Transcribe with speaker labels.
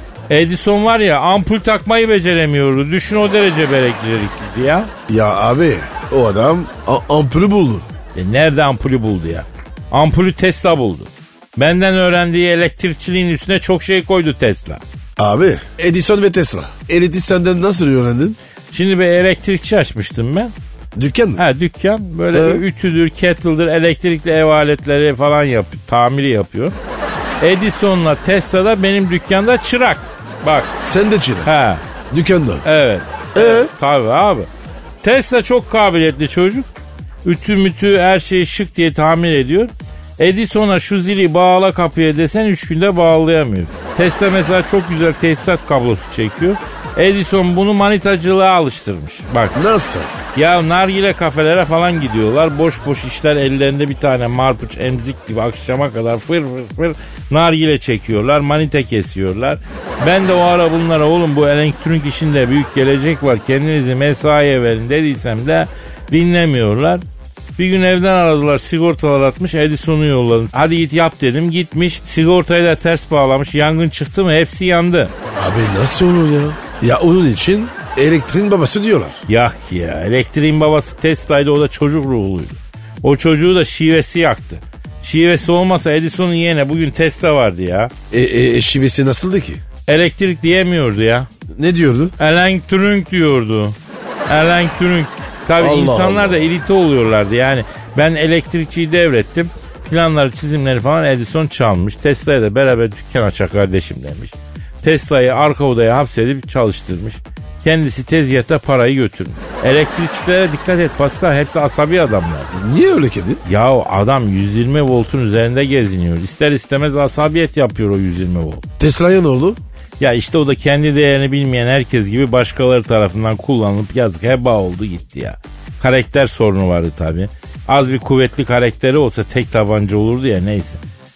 Speaker 1: Edison var ya ampul takmayı beceremiyordu. Düşün o derece becericiydi ya.
Speaker 2: Ya abi o adam a- ampulü buldu.
Speaker 1: E, nerede ampulü buldu ya? Ampulü Tesla buldu. Benden öğrendiği elektrikçiliğin üstüne çok şey koydu Tesla.
Speaker 2: Abi Edison ve Tesla. Eliti senden nasıl öğrendin?
Speaker 1: Şimdi bir elektrikçi açmıştım ben.
Speaker 2: Dükkan mı?
Speaker 1: Ha dükkan böyle
Speaker 2: Evet.
Speaker 1: bir ütüdür, kettle'dır, elektrikli ev aletleri falan yap, tamiri yapıyor. Edison'la Tesla da benim dükkanda çırak. Bak
Speaker 2: Sen de çıra.
Speaker 1: ha
Speaker 2: Dükkanda.
Speaker 1: evet. Evet, Tabii abi. Tesla çok kabiliyetli çocuk. Ütü mütü her şeyi şık diye tamir ediyor. Edison'a şu zili bağla kapıya desen 3 günde bağlayamıyor. Tesla mesela çok güzel tesisat kablosu çekiyor. Edison bunu manitacılığa alıştırmış. Bak
Speaker 2: Nasıl?
Speaker 1: ya nargile kafelere falan gidiyorlar. Boş boş işler ellerinde bir tane marpuç emzik gibi akşama kadar fır fır fır nargile çekiyorlar. Manite kesiyorlar. Ben de o ara bunlara oğlum bu elektronik işinde büyük gelecek var. Kendinizi mesaiye verin dediysem de dinlemiyorlar. Bir gün evden aradılar sigortalar atmış Edison'u yolladım. Hadi git yap dedim gitmiş sigortayı da ters bağlamış yangın çıktı mı hepsi yandı.
Speaker 2: Abi nasıl olur ya? Ya onun için elektriğin babası diyorlar.
Speaker 1: Yak ya. Elektriğin babası Tesla'ydı o da çocuk ruhluydu. O çocuğu da şivesi yaktı. Şivesi olmasa Edison'un yeğene bugün Tesla vardı ya.
Speaker 2: E, e, e, şivesi nasıldı ki?
Speaker 1: Elektrik diyemiyordu ya.
Speaker 2: Ne diyordu?
Speaker 1: Elektrik diyordu. Elektrik. Tabii
Speaker 2: Allah
Speaker 1: insanlar
Speaker 2: Allah.
Speaker 1: da irite oluyorlardı yani. Ben elektrikçiyi devrettim. Planları çizimleri falan Edison çalmış. Tesla'ya da beraber dükkan açak kardeşim demiş. Tesla'yı arka odaya hapsedip çalıştırmış. Kendisi tezgahta parayı götürmüş. Elektrikçilere dikkat et Pascal hepsi asabi adamlar.
Speaker 2: Niye öyle kedi?
Speaker 1: Ya adam 120 voltun üzerinde geziniyor. İster istemez asabiyet yapıyor o 120 volt.
Speaker 2: Tesla'ya ne oldu?
Speaker 1: Ya işte o da kendi değerini bilmeyen herkes gibi başkaları tarafından kullanılıp yazık heba oldu gitti ya. Karakter sorunu vardı tabii. Az bir kuvvetli karakteri olsa tek tabanca olurdu ya neyse.